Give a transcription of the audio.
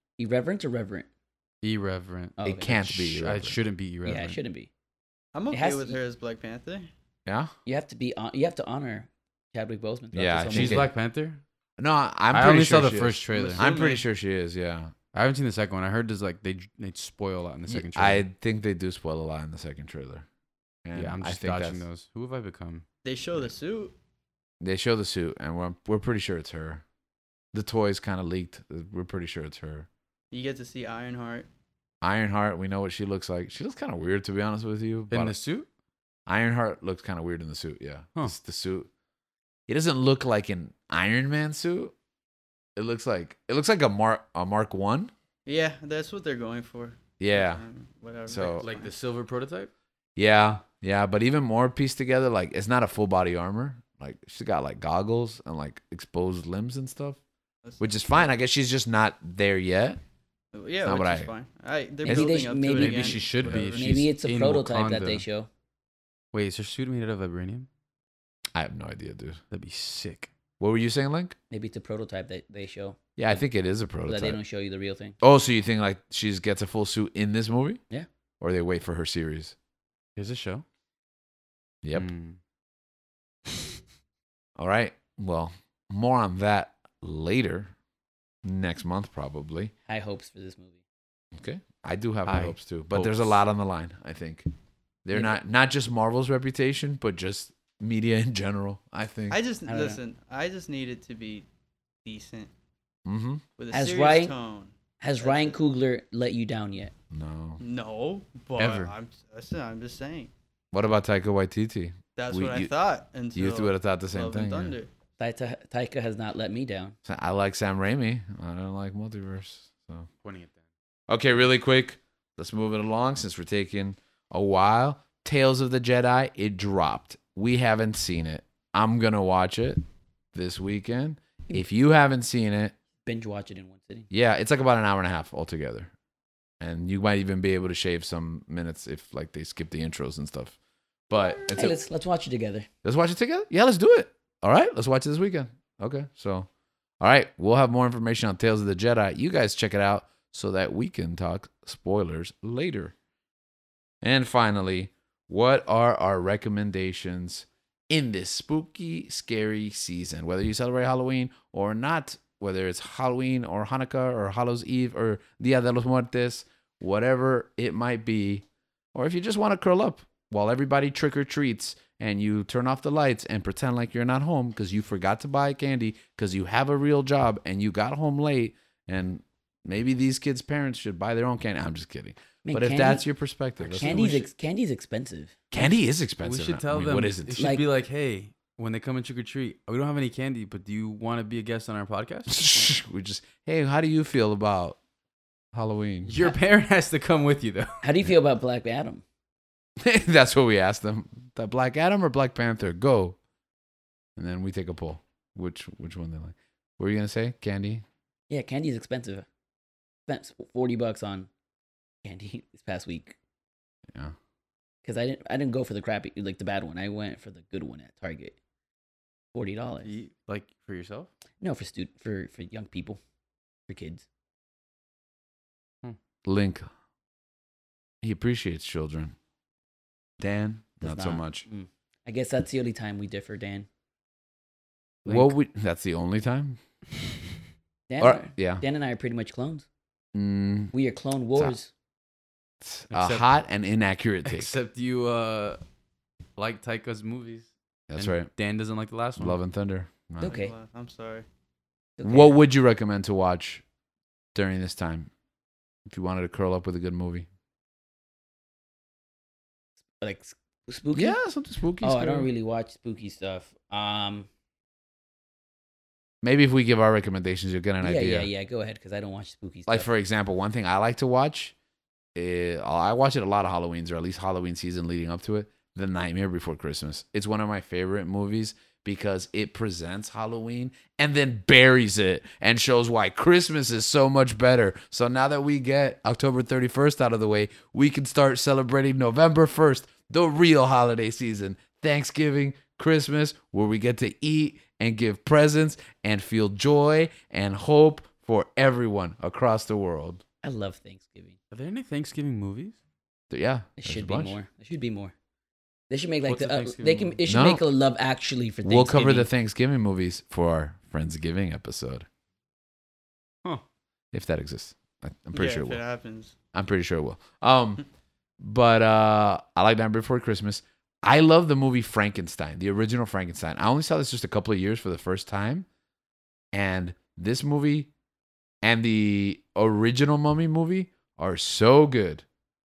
Irreverent or reverent? Irreverent. Oh, it okay. can't be. Sh- Irreverent. It shouldn't be Yeah, irreverent. it shouldn't be. I'm okay has to with be- her as Black Panther. Yeah. You have to be. On, you have to honor Chadwick Boseman. throughout Yeah, this whole She's Okay. movie. Black Panther. No, I- I'm I pretty only sure saw the she first Is. trailer. Listen. I'm pretty sure she is. Yeah. I haven't seen the second one. I heard there's like they they spoil a lot in the second trailer. I think they do spoil a lot in the second trailer. And yeah, I'm I just think dodging that's- those. Who have I become? They show the suit. They show the suit, and we're we're pretty sure it's her. The toy's kind of leaked. uh, We're pretty sure it's her. You get to see Ironheart. Ironheart, we know what she looks like. She looks kind of weird, to be honest with you. But In the suit? Ironheart looks kind of weird in the suit. Yeah, Huh. It's the suit. It doesn't look like an Iron Man suit. It looks like it looks like a Mark a Mark One. Yeah, that's what they're going for. Yeah, Um, Whatever. So- It's Like fine. the silver prototype? yeah, yeah. But even more pieced together, like it's not a full body armor. Like she's got like goggles and like exposed limbs and stuff, That's- which is fine. I guess she's just not there yet. Yeah, not which what is I- fine. I, they're Maybe they building sh- up to maybe- it Maybe again. she should be. whatever. if Maybe she's it's a in prototype that Wakanda. they show. Wait, is her suit made out of vibranium? I have no idea, dude. That'd be sick. What were you saying, Link? Maybe it's a prototype that they show Yeah, I think it is a so that they don't prototype. show you the real thing. Oh, so you think like she gets a full suit in this movie? Yeah. Or they wait for her series? Here's a show. Yep. Hmm. All right. Well, more on that later, next month probably. High hopes for this movie. Okay. I do have high High hopes too, but there's a hopes. lot on the line. I think they're Yeah. not not just Marvel's reputation, but just media in general. I think. I just I don't know. listen. I just need it to be decent mm-hmm. with a Has serious Ryan- tone. Has That's Ryan it. Coogler let you down yet? No. No, but Ever. I'm listen, I'm just saying. What about Taika Waititi? That's We- what you- I thought until You would have thought the same Love and thing. yeah. Thunder. Taika, Taika has not let me down. So I like Sam Raimi. I don't like multiverse. So Pointing it down. okay, really quick. Let's move it along since we're taking a while. Tales of the Jedi. It dropped. We haven't seen it. I'm gonna watch it this weekend. If you haven't seen it, Binge watch it in one sitting. Yeah, it's like about an hour and a half altogether. And you might even be able to shave some minutes if like they skip the intros and stuff. But it's Hey, a- let's let's watch it together. let's watch it together. Yeah, let's do it. All right, let's watch it this weekend. Okay, so all right, we'll have more information on Tales of the Jedi. You guys check it out so that we can talk spoilers later. And finally, what are our recommendations in this spooky, scary season? Whether you celebrate Halloween or not, whether it's Halloween or Hanukkah or Hallows Eve or Dia de los Muertes, whatever it might be, or if you just want to curl up while everybody trick or treats and you turn off the lights and pretend like you're not home because you forgot to buy candy because you have a real job and you got home late and maybe these kids' parents should buy their own candy. I'm just kidding. Man, but candy- if that's your perspective, that's Candy's what- ex- candy's expensive. candy is expensive. We now. should tell I mean, them. what is it? It should Like- be like, hey, when they come and trick or treat, we don't have any candy, but do you want to be a guest on our podcast? we just hey, how do you feel about Halloween? Your parent has to come with you though. How do you feel about Black Adam? That's what we asked them. The Black Adam or Black Panther? Go. And then we take a poll. Which which one they like. What were you gonna say? Candy? Yeah, candy's expensive. Spent forty bucks on candy this past week Yeah. because I didn't I didn't go for the crappy like the bad one. I went for the good one at Target. Forty dollars. You- like for yourself? No, for student for for young people, for kids. Link. He appreciates children. Dan, Does not, so much. Mm. I guess that's the only time we differ, Dan. Link. What we that's the only time? Dan, Or- and I- yeah. Dan and I are pretty much clones. Mm, We are clone wars. it's a Except- hot and inaccurate take. Except you uh like Taika's movies. That's And right. Dan doesn't like the last one. Love and Thunder. Right. Okay. I'm sorry. Okay. What would you recommend to watch during this time if you wanted to curl up with a good movie? like s- spooky? Yeah, something spooky. Oh, I don't scary. really watch spooky stuff. Um. Maybe if we give our recommendations, you'll get an yeah, idea. yeah, yeah. Go ahead, because I don't watch spooky stuff. Like for example, one thing I like to watch, is, I watch it a lot of Halloweens or at least Halloween season leading up to it. The Nightmare Before Christmas. It's one of my favorite movies because it presents Halloween and then buries it and shows why Christmas is so much better. So now that we get October 31st out of the way, we can start celebrating November 1st, the real holiday season. Thanksgiving, Christmas, where we get to eat and give presents and feel joy and hope for everyone across the world. I love Thanksgiving. Are there any Thanksgiving movies? So, yeah. It there's a should be bunch. more. It should be more. They should make like What's the the uh, Thanksgiving they can movie? it should No. make a love actually for Thanksgiving. We'll cover the Thanksgiving movies for our Friendsgiving episode, Huh. if that exists. I- I'm pretty Yeah, sure it if will. it happens. I'm pretty sure it will. Um, but uh, I like Nightmare Before Christmas. I love the movie Frankenstein, the original Frankenstein. I only saw this just a couple of years for the first time, and this movie and the original Mummy movie are so good.